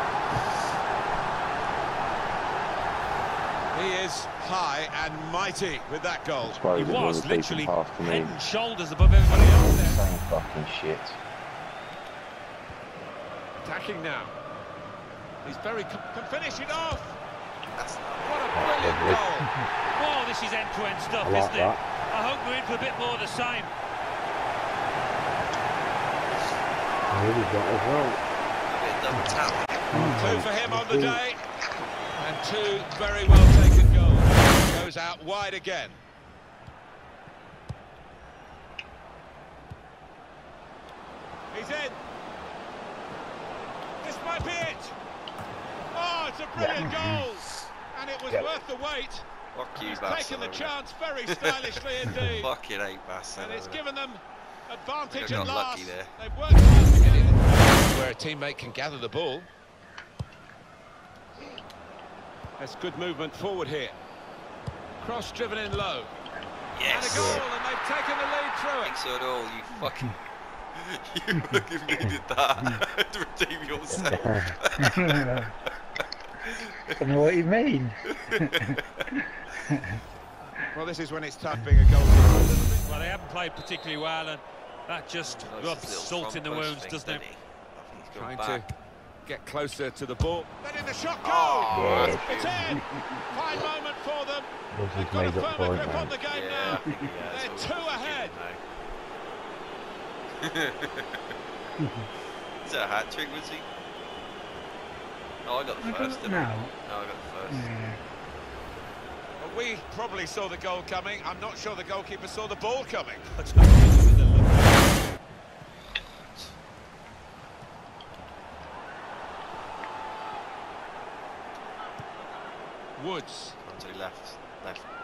He is high and mighty with that goal. He was literally decent pass to me. head and shoulders above everybody else there. Same fucking shit. Attacking now. He's very can finish it off. That's What a brilliant goal. Oh, this is end-to-end stuff, like isn't it? that. I hope we're in for a bit more of the same. Really got as well. a bit double tap. Two for him on the day. And two very well taken goals. Goes out wide again. He's in. This might be it. Oh, it's a brilliant goal. And it was Yeah. worth the wait. Fuck you, He's taken the chance very stylishly indeed. Fucking hate Barcelona. And it's given them advantage They at last. there. They've worked hard to get it. Where a teammate can gather the ball. That's good movement forward here. Cross driven in low. Yes. And a goal, and they've taken the lead through it. Thanks at all, you fucking... you fucking needed that to redeem yourself. I don't know what you mean. Well, this is when it's tough being a goalkeeper. Well, they haven't played particularly well, and that just rubs salt in the wounds, thing, doesn't it? didn't he? I think he's Trying gone to get closer to the ball. Then in the shot oh, goal. Oh, It's in. Fine moment for them. They've his got a firmer grip on the game Yeah, now. think he. They're two ahead. Is that a hat trick, was he? Oh, I got the I first, don't didn't I? No, I got the first. Yeah. Well, we probably saw the goal coming. I'm not sure the goalkeeper saw the ball coming. Woods On to the left. Left.